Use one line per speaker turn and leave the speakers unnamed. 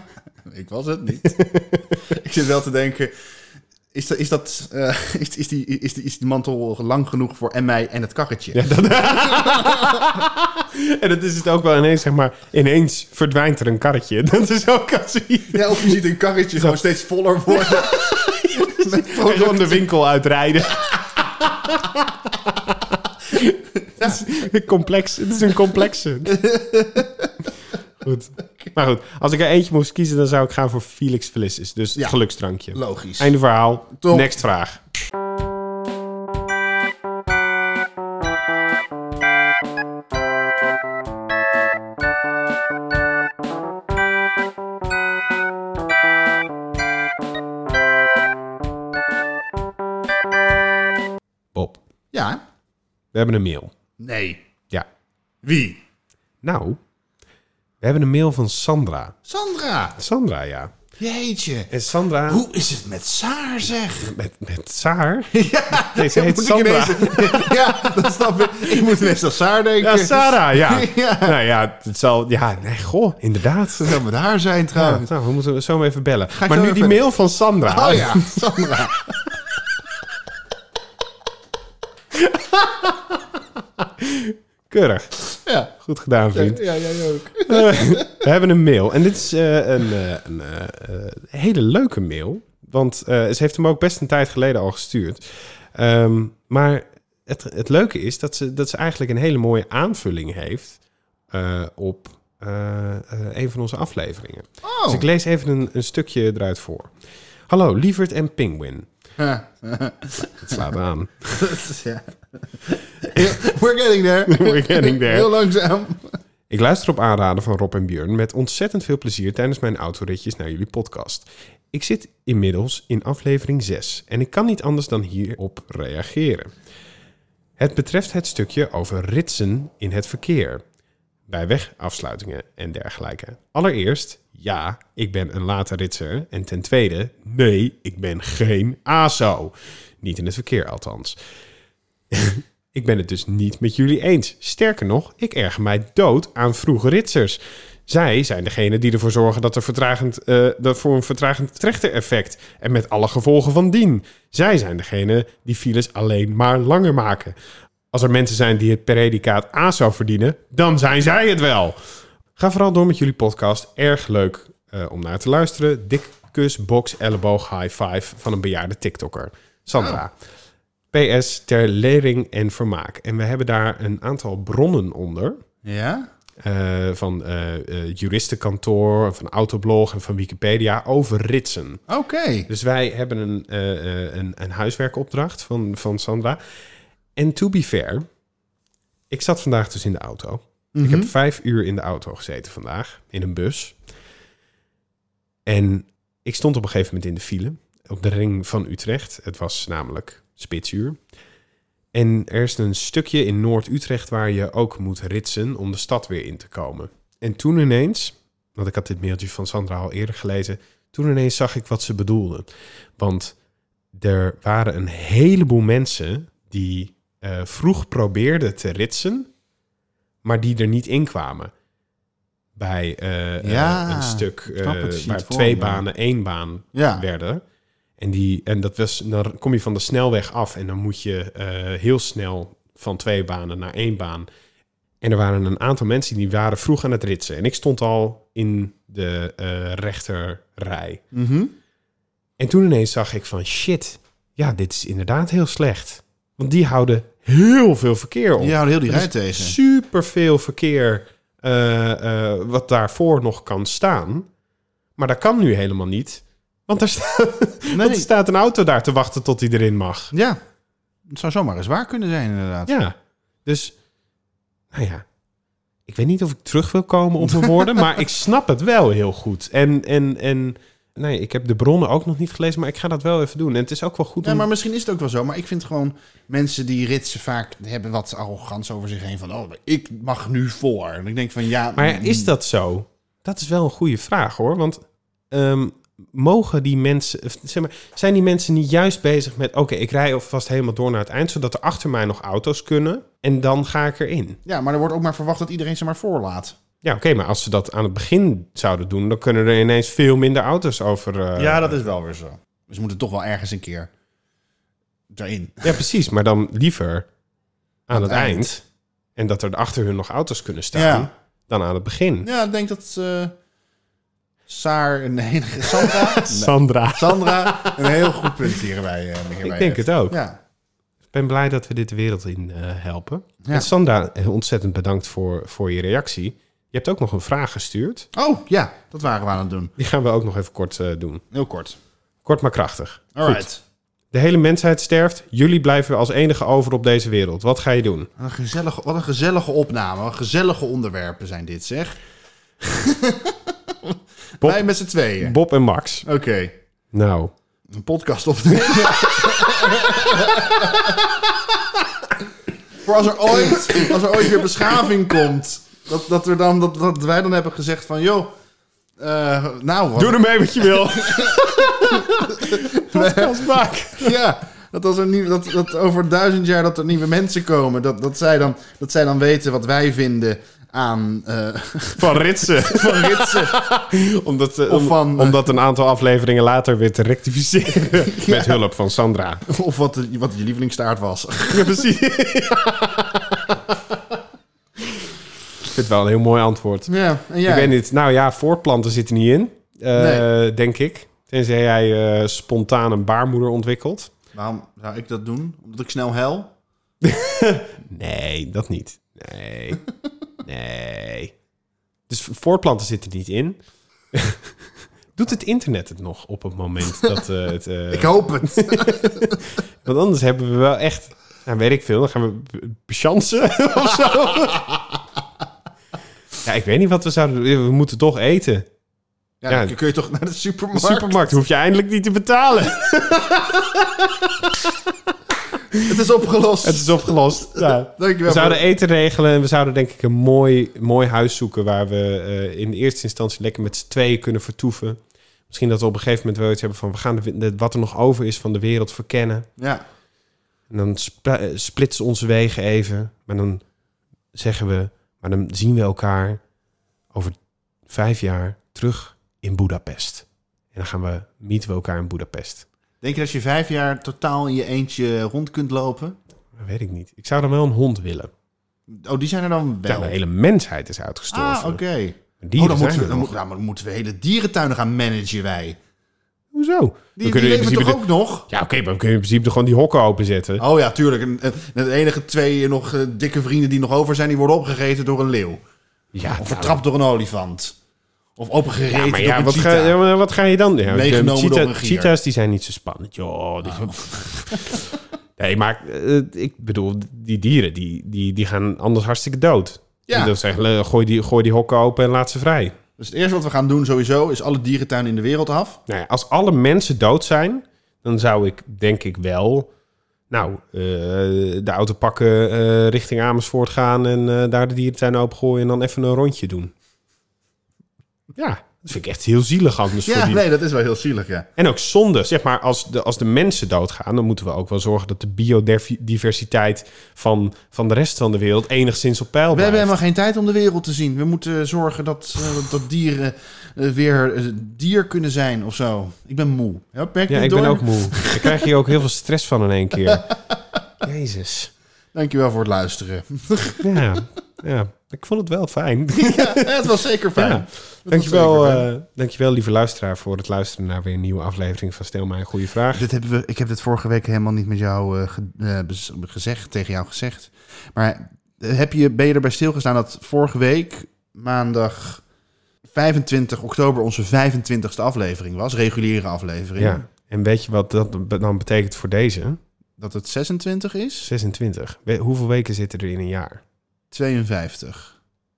Ik was het niet. ik zit wel te denken... Is, dat, is, dat, eh, is, is, die, is, die, is die mantel lang genoeg voor en mij en het karretje?
Ja, dat... en dat is het ook wel ineens, zeg maar, ineens verdwijnt er een karretje. Dat is ook als je
Ja, of je ziet een karretje gewoon steeds voller worden. Met
gewoon
producten.
de winkel uitrijden. Het is complex. Het is een complexe. Goed. Maar goed, als ik er eentje moest kiezen, dan zou ik gaan voor Felix Felicis. Dus het
Ja.
geluksdrankje.
Logisch.
Einde verhaal.
Top.
Next vraag. Bob,
Ja?
we hebben een mail.
Nee.
Ja.
Wie?
Nou, we hebben een mail van Sandra.
Sandra.
Sandra, ja.
Jeetje.
En Sandra
Hoe is het met Saar, zeg?
met, met Saar. Deze heet
Moet ik
Sandra.
ineens- ja, dat snap ik. Ik moet ineens aan Saar denken.
Ja, Sarah, ja.
Ja.
Nou ja, het zal... Ja, nee, goh, inderdaad.
Dat zou met haar zijn,
Ja,
trouwens.
nou, we moeten zo maar even bellen.
ik
Maar
zo
nu
even-
die mail van Sandra.
Oh ja, Sandra.
Keurig.
Ja.
Goed gedaan, vriend.
Ja, jij ook.
Eh, We hebben een mail. En dit is eh, een, eh, een eh, eh, hele leuke mail. Want eh, ze heeft hem ook best een tijd geleden al gestuurd. Ehm, maar het, het leuke is dat ze, dat ze eigenlijk een hele mooie aanvulling heeft eh, op eh, eh, een van onze afleveringen. Dus ik lees even een, een stukje eruit voor. Hallo, Lievert en Penguin.
Ja.
Het slaat aan.
We're getting there.
We're getting there.
Heel langzaam.
Ik luister op aanraden van Rob en Björn met ontzettend veel plezier tijdens mijn autoritjes naar jullie podcast. Ik zit inmiddels in aflevering 6 en ik kan niet anders dan hierop reageren. Het betreft het stukje over ritsen in het verkeer, bij wegafsluitingen en dergelijke. Allereerst, ja, ik ben een late ritser. En ten tweede, nee, ik ben geen ASO. Niet in het verkeer althans. Ik ben het dus niet met jullie eens. Sterker nog, ik erger mij dood aan vroege ritsers. Zij zijn degene die ervoor zorgen dat er vertragend, eh, dat voor een vertragend trechtereffect en met alle gevolgen van dien. Zij zijn degene die files alleen maar langer maken. Als er mensen zijn die het predicaat A zou verdienen, dan zijn zij het wel. Ga vooral door met jullie podcast. Erg leuk eh, om naar te luisteren. Dik kus, box, elleboog, high five van een bejaarde TikToker. Sandra. PS ter lering en vermaak. En we hebben daar een aantal bronnen onder.
Ja?
eh, van eh, eh, juristenkantoor, van Autoblog en van Wikipedia over ritsen.
Oké.
Dus wij hebben een, eh, eh, een, een huiswerkopdracht van, van Sandra. En to be fair, ik zat vandaag dus in de auto. Ik heb vijf uur in de auto gezeten vandaag, in een bus. En ik stond op een gegeven moment in de file, op de ring van Utrecht. Het was namelijk spitsuur. En er is een stukje in Noord-Utrecht waar je ook moet ritsen om de stad weer in te komen. En toen ineens, want ik had dit mailtje van Sandra al eerder gelezen, toen ineens zag ik wat ze bedoelde. Want er waren een heleboel mensen die eh, vroeg probeerden te ritsen, maar die er niet in kwamen. Bij eh, eh,
Ja,
een stuk
ik snap
eh,
het, zie
waar
het voor
twee
me.
banen één baan
Ja.
werden. En, die, en dat was, dan kom je van de snelweg af en dan moet je eh, heel snel van twee banen naar één baan. En er waren een aantal mensen die waren vroeg aan het ritsen. En ik stond al in de eh, rechterrij.
Mhm.
En toen ineens zag ik van shit, ja, dit is inderdaad heel slecht. Want die houden heel veel verkeer op.
Die houden heel die
Dat
rij
is
tegen.
Superveel verkeer eh, eh, wat daarvoor nog kan staan. Maar dat kan nu helemaal niet. Want er, sta- want er
Nee.
staat een auto daar te wachten tot hij erin mag.
Ja, het zou zomaar eens waar kunnen zijn inderdaad.
Ja, dus nou ja. Ik weet niet of ik terug wil komen op mijn woorden, maar ik snap het wel heel goed. En, en, en nee, ik heb de bronnen ook nog niet gelezen, maar ik ga dat wel even doen. En het is ook wel goed
Ja,
om...
maar misschien is het ook wel zo. Maar ik vind gewoon mensen die ritsen vaak hebben wat arrogant over zich heen. Van, oh, ik mag nu voor. En ik denk van, ja...
Maar is dat zo? Dat is wel een goede vraag hoor. Want ehm, mogen die mensen, of, zeg maar, zijn die mensen niet juist bezig met: oké, ik rij alvast helemaal door naar het eind, zodat er achter mij nog auto's kunnen en dan ga ik erin?
Ja, maar er wordt ook maar verwacht dat iedereen ze maar voorlaat.
Ja, oké, maar als ze dat aan het begin zouden doen, dan kunnen er ineens veel minder auto's over. eh,
ja, dat is wel weer zo. Dus ze moeten toch wel ergens een keer erin.
ja, precies. Maar dan liever aan het,
het
eind.
eind.
en dat er achter hun nog auto's kunnen staan,
Ja.
dan aan het begin.
Ja, ik denk dat eh, Saar en nee, Sandra, Nee,
Sandra.
Sandra een heel goed punt hierbij, eh, hierbij
Ik denk
heeft.
het ook.
Ja.
Ik ben blij dat we dit de wereld in eh, helpen.
Ja.
En Sandra, eh, ontzettend bedankt voor, voor je reactie. Je hebt ook nog een vraag gestuurd.
Oh, ja, dat waren we aan het doen.
Die gaan we ook nog even kort eh, doen.
Heel kort.
Kort maar krachtig.
All
Goed.
right.
De hele mensheid sterft. Jullie blijven als enige over op deze wereld. Wat ga je doen?
Wat een gezellige, wat een gezellige opname. Wat gezellige onderwerpen zijn dit, zeg.
Bob-
Wij met z'n tweeën.
Bob en Max.
Oké,
Nou,
een podcast opnemen. Voor als er ooit, als er ooit weer beschaving komt, dat, dat, er dan, dat, dat wij dan hebben gezegd van, joh, eh, nou, wat,
doe ermee wat je wil. Podcast Max.
ja, dat als er nieuw, dat, dat over duizend jaar dat er nieuwe mensen komen, dat, dat, zij, dan, dat zij dan weten wat wij vinden aan eh,
Van Ritsen.
van ritsen.
Omdat, eh,
Of
om-
van, eh,
omdat een aantal afleveringen later weer te rectificeren. Met hulp van Sandra.
Of wat, de- wat je lievelingstaart was.
Ja, precies. Ik vind het wel een heel mooi antwoord.
Ja, en jij?
Ik weet niet. Nou ja, voortplanten zitten niet in, eh, denk ik. Tenzij jij eh, spontaan een baarmoeder ontwikkelt.
Waarom zou ik dat doen? Omdat ik snel hel?
Nee, dat niet. Nee. nee. Dus voortplanten zitten niet in. Doet het internet het nog op het moment dat eh, het... eh,
Ik hoop het.
Want anders hebben we wel echt... Nou, weet ik veel. Dan gaan we b- bechansen of zo. ja, ik weet niet wat we zouden doen. We moeten toch eten.
Ja,
Ja.
dan kun je toch naar de
De
supermarkt?
supermarkt hoef je eindelijk niet te betalen.
Het is opgelost.
Het is opgelost. Ja.
Dankjewel.
We zouden eten regelen en we zouden denk ik een mooi, mooi huis zoeken... waar we eh, in eerste instantie lekker met z'n tweeën kunnen vertoeven. Misschien dat we op een gegeven moment wel iets hebben van... we gaan de, de- wat er nog over is van de wereld verkennen.
Ja,
En dan spra- eh, splitsen onze wegen even. Maar dan zeggen we... maar dan zien we elkaar over vijf jaar terug in Budapest. En dan gaan we, meeten we elkaar in Budapest.
denk je dat je vijf jaar totaal in je eentje rond kunt lopen?
Dat weet ik niet. Ik zou dan wel een hond willen.
Oh, die zijn er dan wel.
Ja, de hele mensheid is uitgestorven.
ah, oké.
Die
Oh, dan moeten, we, dan, moet- nou, maar dan moeten we hele dierentuinen gaan managen, wij.
Hoezo? Dan
Die, die
kunnen we in
leven toch
principe
ook nog?
de- Ja, oké, maar dan kun je in principe gewoon die hokken openzetten.
Oh ja, tuurlijk. En, en de enige twee nog eh, dikke vrienden die nog over zijn, die worden opgegeten door een leeuw.
ja,
Of
nou,
vertrapt door een olifant. Of opgereten
Ja, maar
door
ja,
een
wat ga,
cheetah.
ja, maar wat ga je dan? Ja,
Meegenomen
de
door een Oh. gier.
cheetahs die zijn niet zo spannend. Joh, die- Nee, maar eh, ik bedoel, die dieren die, die, die gaan anders hartstikke dood.
Ja.
Ja. Dat is eigenlijk, eh, gooi, die, gooi die hokken open en laat ze vrij.
Dus het eerste wat we gaan doen sowieso is alle dierentuinen in de wereld af.
Nou ja, als alle mensen dood zijn, dan zou ik denk ik wel. Nou, eh, de auto pakken, eh, richting Amersfoort gaan en eh, daar de dierentuin opengooien en dan even een rondje doen. Ja, Dat vind ik echt heel zielig anders voor
Ja,
die...
nee, dat is wel heel zielig, ja.
En ook zonde, zeg maar, als de, als de mensen doodgaan... dan moeten we ook wel zorgen dat de biodiversiteit van, van de rest van de wereld... enigszins op peil
We
blijft.
hebben helemaal geen tijd om de wereld te zien. We moeten zorgen dat, eh, dat- dat dieren eh, weer eh, dier kunnen zijn of zo. Ik ben moe. Ja, pek
Ja,
niet
ik
door.
ben ook moe. Daar krijg je ook heel veel stress van in één keer. Jezus.
Dankjewel voor het luisteren.
Ja, ja. ik vond het wel fijn.
ja, het was zeker fijn.
Ja. Dankjewel, eh dankjewel, lieve luisteraar, voor het luisteren naar weer een nieuwe aflevering van Stel mij een goede vraag.
Dit hebben we, ik heb dit vorige week helemaal niet met jou eh, ge- eh, bez- gezegd, tegen jou gezegd. Maar eh, heb je, ben je erbij stilgestaan dat vorige week, maandag 25 oktober, onze 25ste aflevering was? Reguliere aflevering.
Ja. En weet je wat dat be- dan betekent voor deze?
Dat het 26 is?
26. We- hoeveel weken zitten er in een jaar?
52.